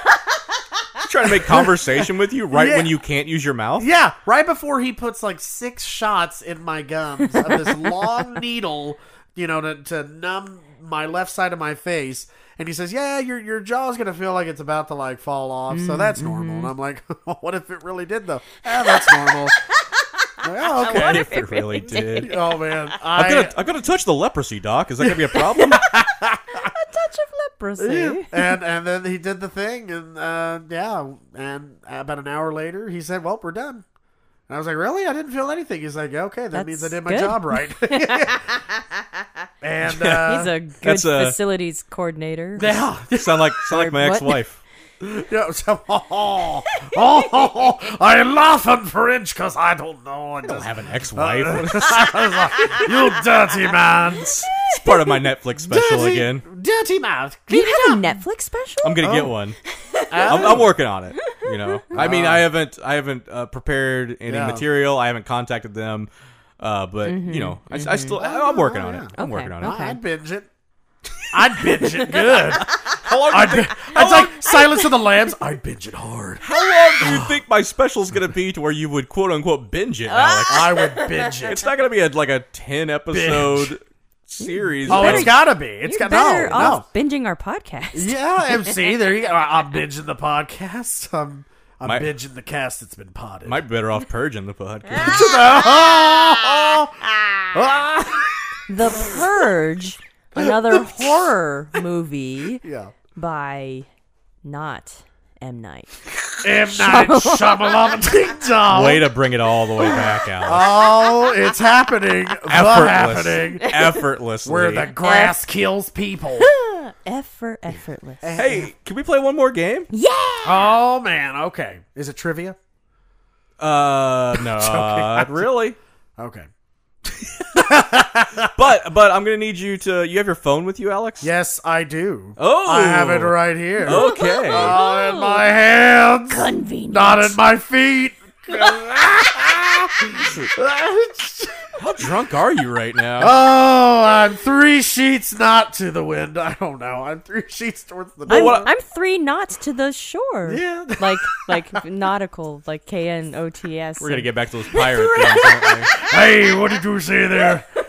trying to make conversation with you right Yeah. when you can't use your mouth. yeah, right before he puts like six shots in my gums of this long needle, you know, to, to numb my left side of my face. And he says, "Yeah, your your jaw's gonna feel like it's about to like Mm-hmm. fall off, so that's normal." And I'm like, "What if it really did though? Ah, that's normal." Oh, What okay. if it really did? Oh man, I'm I, gonna, I'm gonna touch the leprosy, Doc. Is that gonna be a problem? Touch of leprosy. and and then he did the thing, and uh, yeah, and about an hour later, he said, "Well, we're done." And I was like, "Really? I didn't feel anything." He's like, "Okay, that means I That's did my good. job right." and uh, He's a good That's a- facilities coordinator. yeah, sound like sound like my What? ex-wife. yeah, so, oh, oh, oh, oh, I laugh in French because I don't know. I just, Have an ex-wife. Uh. you dirty man, it's part of my Netflix special dirty, again. dirty mouth. You had a Netflix special? I'm gonna Oh. get one. I'm, I'm working on it. You know, I mean, I haven't, I haven't uh, prepared any Yeah. Mm-hmm. material. I haven't contacted them, uh, but you know, I, I still, I, am working on it. I'm Okay. working on it. Okay. I'd binge it. I'd binge it good. How long, I'd, do you, bi- it's like Silence of the Lambs. I'd binge it hard. how long do you think my special's gonna be to where you would quote unquote binge Ah. it? Alex? I would binge it. It's not gonna be a, like a ten episode series. Oh, of- it's gotta be. It's You're got no, better no. off binging our podcast. Yeah, MC. Oh, There you go. I- I'm binging the podcast. I'm I'm My- binging the cast that's been potted. might be better off purging the podcast. The Purge, another horror movie yeah. by not M. Night. M Night Shyamalan Ding Dong. Way to bring it all the way back, Alex. Oh, it's happening. The Effortless. happening. Effortlessly. Where the grass kills people. Effort, effortless. hey, can we play one more game? oh man. Okay. Is it trivia? Uh, not really. Okay. But but I'm gonna need you to. You have your phone with you, Alex? Yes, I do. Oh. I have it right here. Okay. Oh. Not in my hands. Convenient. Not in my feet. How drunk are you right now? Oh, I'm three sheets not to the wind. I don't know. I'm three sheets towards Oh, the I'm, wind. I'm three knots to the shore. Yeah. Like like nautical, like K N O T S. We're gonna get back to those pirate things. Aren't Hey, what did you say there?